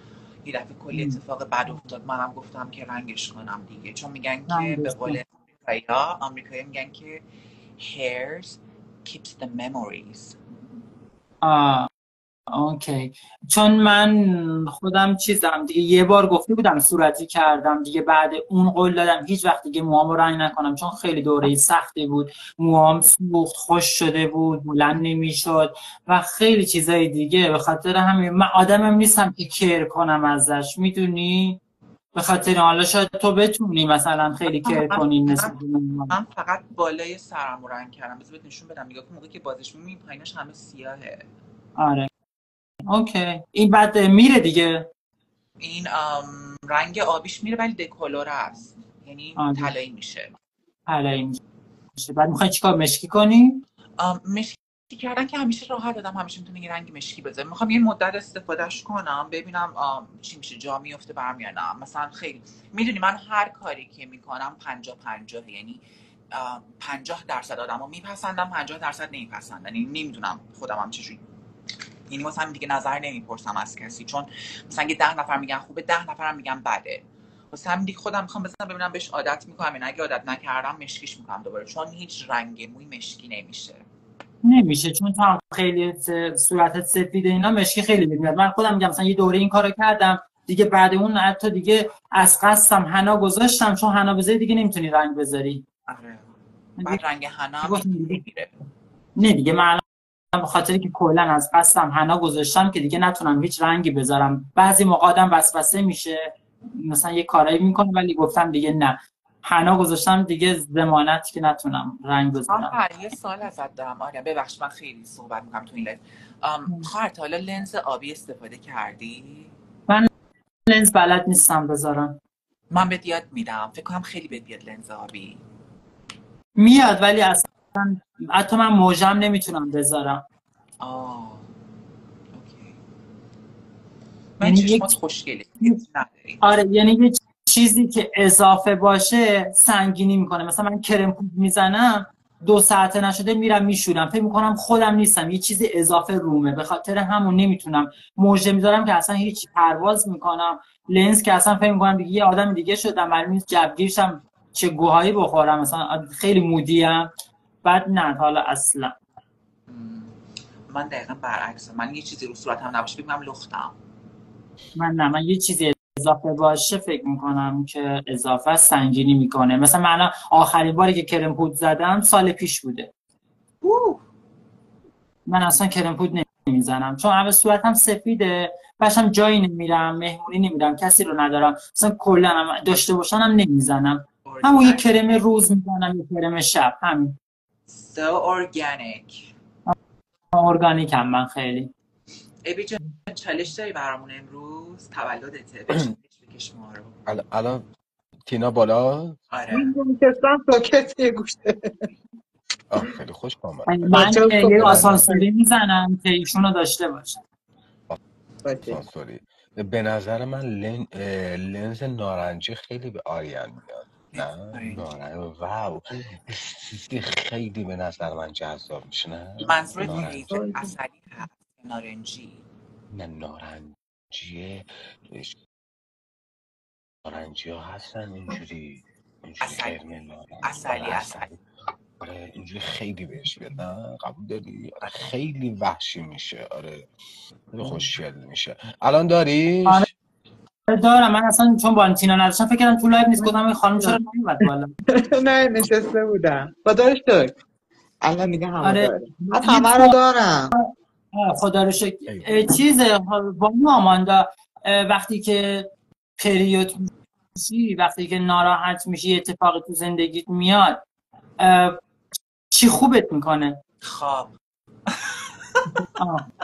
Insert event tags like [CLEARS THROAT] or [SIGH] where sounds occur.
یه دفعه کلی اتفاق بد افتاد. منم گفتم که رنگش کنم دیگه. چون میگن که به قول آمریکایی آمریکایی میگن که hairs keeps the memories. آه. اوکی. چون من خودم چیزم دیگه یه بار گفته بودم صورتی کردم دیگه بعد اون قول دادم. هیچ وقت دیگه موامو رنگ نکنم. چون خیلی دوره سختی بود. موام سوخت خوش شده بود بلند نمی‌شد و خیلی چیزای دیگه. به خاطر همین من آدمم نیستم که کر کنم ازش. می‌دونی؟ به خاطر حالا شاید تو بتونی مثلا خیلی کر کنی من فقط بالای سرم رنگ کردم. بذار نشون بدم. نگاه کن موقعی که بازش می‌بینی پایینش همه سیاهه. آره. اوکی. این بعد میره دیگه. این رنگ آبیش میره ولی دکولور است یعنی طلایی میشه. طلایی میشه. بعد می‌خوای چیکار؟ مشکی کنی؟ مشکی کردن که همیشه راحت دادم همیشه می‌تونه یه رنگ مشکی بذاره می‌خوام یه مدت استفادهش کنم ببینم چی میشه جا میفته برم یا نه. مثلا خیلی می‌دونی من هر کاری که می‌کنم پنجا پنجاه یعنی پنجاه درصد آدم رو میپسندم پنجاه درصد نمیپسندن یعنی نمی‌دونم خودم هم چجوری یعنی واسه دیگه نظر نمی‌پرسم از کسی چون مثلا یه ده نفر میگن خوبه ده نفرم میگن بده. واسه همین دیگه خودم می‌خوام بزنم ببینم بهش عادت می‌کنم این اگه عادت نکردم مشکیش می‌کنم دوباره چون هیچ رنگ موی مشکی نمیشه. نمیشه چون تو خیلی صورتت سفید اینا مشکی خیلی میاد. من خودم میگم مثلا یه دوره این کارو کردم دیگه بعد اون حتی دیگه از قصدم حنا گذاشتم چون حنا بذاری دیگه نمی‌تونی رنگ بذاری. آره. بعد رنگ حنا نه دیگه من به خاطری که کلا از قصدم حنا گذاشتم که دیگه نتونم هیچ رنگی بذارم. بعضی موقع آدم وسوسه میشه. مثلا یه کارایی می‌کنه ولی گفتم دیگه نه. حنا گذاشتم دیگه زمانت که نتونم رنگ بزنم یه سال ازت دارم. آره ببخش من خیلی صحبت می‌کنم تو این لنز خواهر حالا لنز آبی استفاده کردی؟ من لنز بلد نیستم بذارم. من به یاد میدم. فکر کنم خیلی به بیاد لنز آبی. میاد ولی اصلا حتی من موجم نمی‌تونم بذارم. آه من یعنی خوشگله. آره یعنی یه چیزی که اضافه باشه سنگینی می‌کنه. مثلا من کرم پود می‌زنم دو ساعته نشده میرم میشورم. فکر می‌کنم خودم نیستم. یه چیزی اضافه رومه. به خاطر همون نمی‌تونم. موجه می‌ذارم که اصلا هیچ پرواز می‌کنم. لنز که اصلا فکر می‌کنم دیگه یه آدم دیگه شدم. ولی نیست جبگیرشم چه گوهایی بخورم. مثلا خیلی مودیم بعد نه حالا اصلا. من دقیقا برعکس من یه چیزی رو صورتم نباشه بگم لختم من نه من یه چیزی اضافه باشه فکر می‌کنم که اضافه سنگینی می‌کنه. مثلا من آخرین باری که کرم پود زدم سال پیش بوده. اوه. من اصلا کرم پود نمی‌زنم. چون اول صورتم سفیده باشم جایی نمیرم مهمونی نمیرم کسی رو ندارم. مثلا کلا داشته باشم هم نمی‌زنم همون یه کرم روز می‌زنم یه کرم شب. همین. So organic. ارگانیک هم من خیلی. ابی جان چالش داری برامون امروز؟ تولدته. بکش [CLEARS THROAT] ما رو. الان تینا بالا؟ آره. نشستم ساکت یه گوشه. خیلی خوش آمد من یه آسانسوری می‌زنم که ایشون رو داشته باشه. آسانسوری. به نظر من لن... لنز نارنجی خیلی به آریان میاد. نه نارنج واو. خیلی به نظر من جذاب میشه نه؟ منظور اصلی هست نارنجی. نه نارنجیه. نارنجی ها هستن اینجوری اینجوری اصلی اصلی آره اینجوری خیلی بهش بیاد نه قبول داری؟ آره خیلی وحشی میشه. آره خوشگل میشه. الان داریش؟ آره. دارم. من اصلا چون والنتینا نداشتم فکر کردم تو لایو نیست. گفتم این خانم چرا نمیاد بالا؟ [LAUGHS] نه نشسته بودم. خداش داشت الان دیگه همه آره. من همه رو دارم. خدا رو شکر. چیز با آماندا وقتی که پریود میشی وقتی که ناراحت میشی اتفاقی تو زندگیت میاد چی خوبت می‌کنه؟ خواب.